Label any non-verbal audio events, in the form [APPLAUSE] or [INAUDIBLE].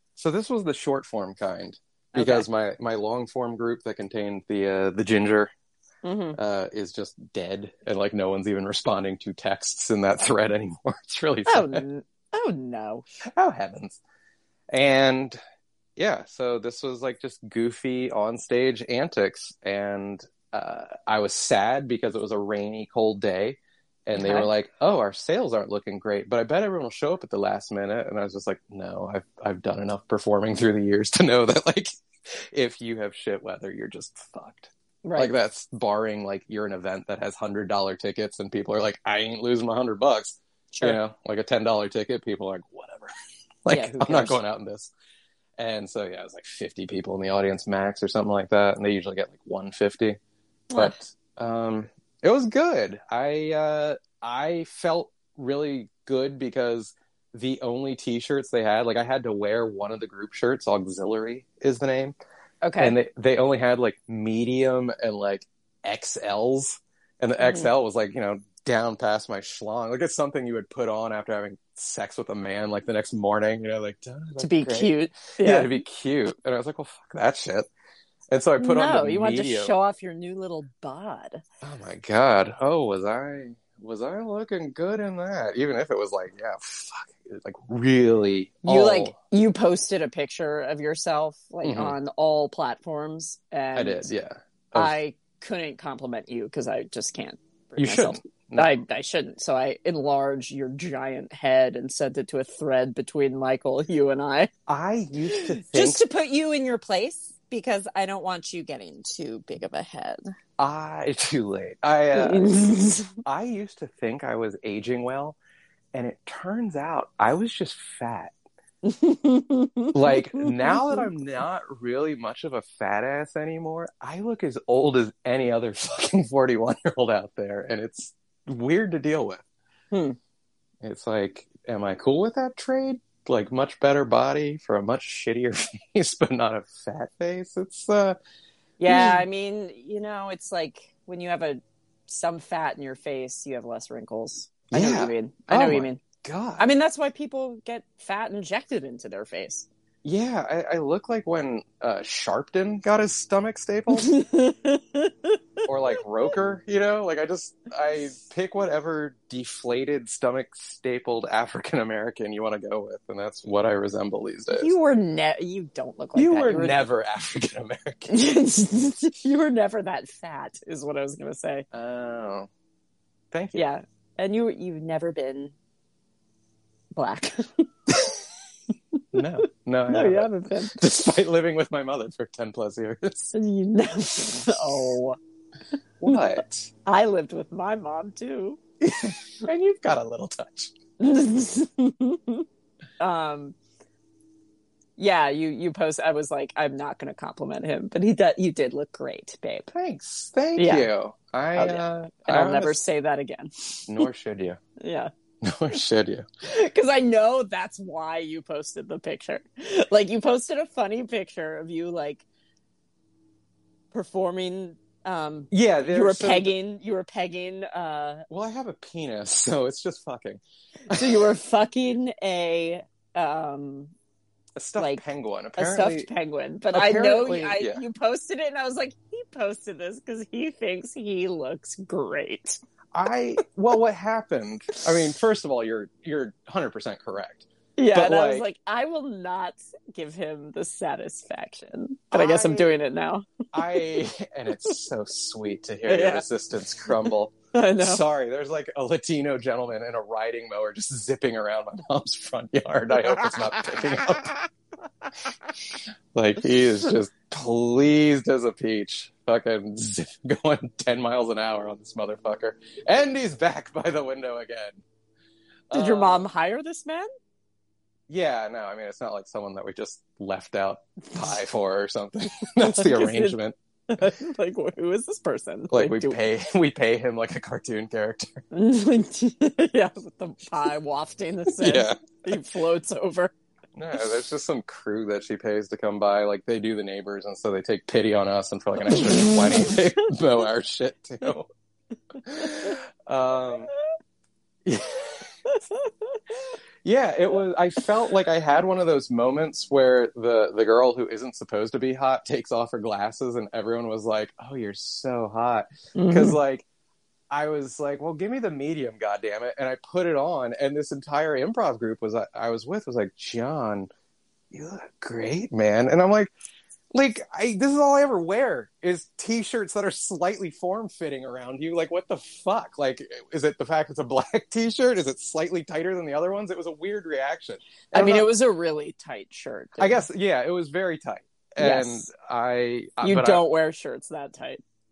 So this was the short form kind because my my long form group that contained the uh, the ginger hmm uh, is just dead, and like no one's even responding to texts in that thread [LAUGHS] anymore. It's really Oh, sad. n- oh no. oh heavens! And yeah, so this was like just goofy on stage antics, and uh, I was sad because it was a rainy, cold day. And they Okay. were like, "Oh, our sales aren't looking great, but I bet everyone will show up at the last minute." And I was just like, "No, I've I've done enough performing through the years to know that like, if you have shit weather, you're just fucked." Right. Like that's barring like you're an event that has hundred dollar tickets and people are like, I ain't losing my hundred bucks. sure. You know, like a ten dollar ticket, people are like, whatever. [LAUGHS] like Yeah, I'm not going out in this. And so yeah, it was like fifty people in the audience max or something like that, and they usually get like one fifty. But um, it was good. I uh, I felt really good because the only t-shirts they had, like I had to wear one of the group shirts. Auxiliary is the name okay. and they they only had like medium and like XLs, and the Mhm. XL was like you know down past my schlong. Like it's something you would put on after having sex with a man, like the next morning. You know, like to be great." cute. Yeah. to be cute. And I was like, well, fuck that shit. And so I put on no, you want to show off your new little bod. Oh my god! Oh, was I was I looking good in that? Even if it was like, yeah, fuck, like really. You all- like you posted a picture of yourself like Mhm. on all platforms, and I did, yeah. Of- I couldn't compliment you because I just can't. you myself- shouldn't. No. I, I shouldn't. So I enlarged your giant head and sent it to a thread between Michael, you, and I, I used to think just to put you in your place because I don't want you getting too big of a head. I too late. I uh, [LAUGHS] I used to think I was aging well, and it turns out I was just fat. Like now that I'm not really much of a fat ass anymore, I look as old as any other [LAUGHS] fucking 41 year old out there, and it's weird to deal with. Hmm. It's like, am I cool with that trade? Like much better body for a much shittier [LAUGHS] face, but not a fat face. It's uh, Yeah. I mean, you know, it's like when you have a some fat in your face, you have less wrinkles. I know Yeah. what you mean. I know Oh what you mean. God. I mean, that's why people get fat injected into their face. Yeah, I, I look like when uh, Sharpton got his stomach stapled, [LAUGHS] or like Roker. You know, like I just I pick whatever deflated stomach stapled African American you want to go with, and that's what I resemble these days. you were ne- you don't look like You that. were never African American. [LAUGHS] you were never that fat, is what I was gonna say. Oh, thank you. Yeah, and you you've never been black. [LAUGHS] No, no, I no, you haven't. haven't been. [LAUGHS] Despite living with my mother for ten plus years. [LAUGHS] You never. Oh, What? I lived with my mom too. [LAUGHS] and you've got a little touch. um yeah you you post i was like i'm not gonna compliment him but he did you did look great babe Thanks, thank Yeah. you. I, Oh, yeah. uh, and I i'll never honest- say that again Nor should you. yeah Nor should you. because i know that's why you posted the picture like you posted a funny picture of you like performing um Yeah, you were there's some- pegging you were pegging uh Well, I have a penis, so it's just fucking so you were fucking a um a stuffed Like, penguin. a stuffed penguin. But I know I, yeah. you posted it, and I was like, he posted this because he thinks he looks great. I well, what happened? I mean, first of all, you're you're 100 percent correct. Yeah, But, and I was like- like, I will not give him the satisfaction. But I, guess I'm doing it now. I and it's so sweet to hear your Yeah. resistance crumble. [LAUGHS] I know. Sorry, there's like a Latino gentleman in a riding mower just zipping around my mom's front yard. I hope it's not picking up. Like he is just pleased as a peach. Fucking zip, [LAUGHS] going 10 miles an hour on this motherfucker. And he's back by the window again. Did your Uh, mom hire this man? Yeah, no, I mean, it's not like someone that we just left out pie [LAUGHS] for or something. [LAUGHS] That's the [LAUGHS] Like, arrangement. like, who is this person? Like we do- pay, we pay him like a cartoon character. yeah, with the pie wafting the scent. Yeah. He floats over. No, there's just some crew that she pays to come by. Like they do the neighbors, and so they take pity on us, and for like an extra twenty, they mow our shit too. Um, yeah, it was. I felt like I had one of those moments where the the girl who isn't supposed to be hot takes off her glasses, and everyone was like, "Oh, you're so hot," Mm-hmm. because like. I was like, "Well, give me the medium, goddamn it!" and I put it on, and this entire improv group was I was with was like, "John, you look great, man," and I'm like, "Like, I this is all I ever wear is t-shirts that are slightly form-fitting around you. Like, what the fuck? Like, is it the fact it's a black [LAUGHS] t-shirt? Is it slightly tighter than the other ones? It was a weird reaction. I And mean, I'm it was a really tight shirt. I guess, yeah, it was very tight, and Yes. I uh, you don't wear shirts that tight,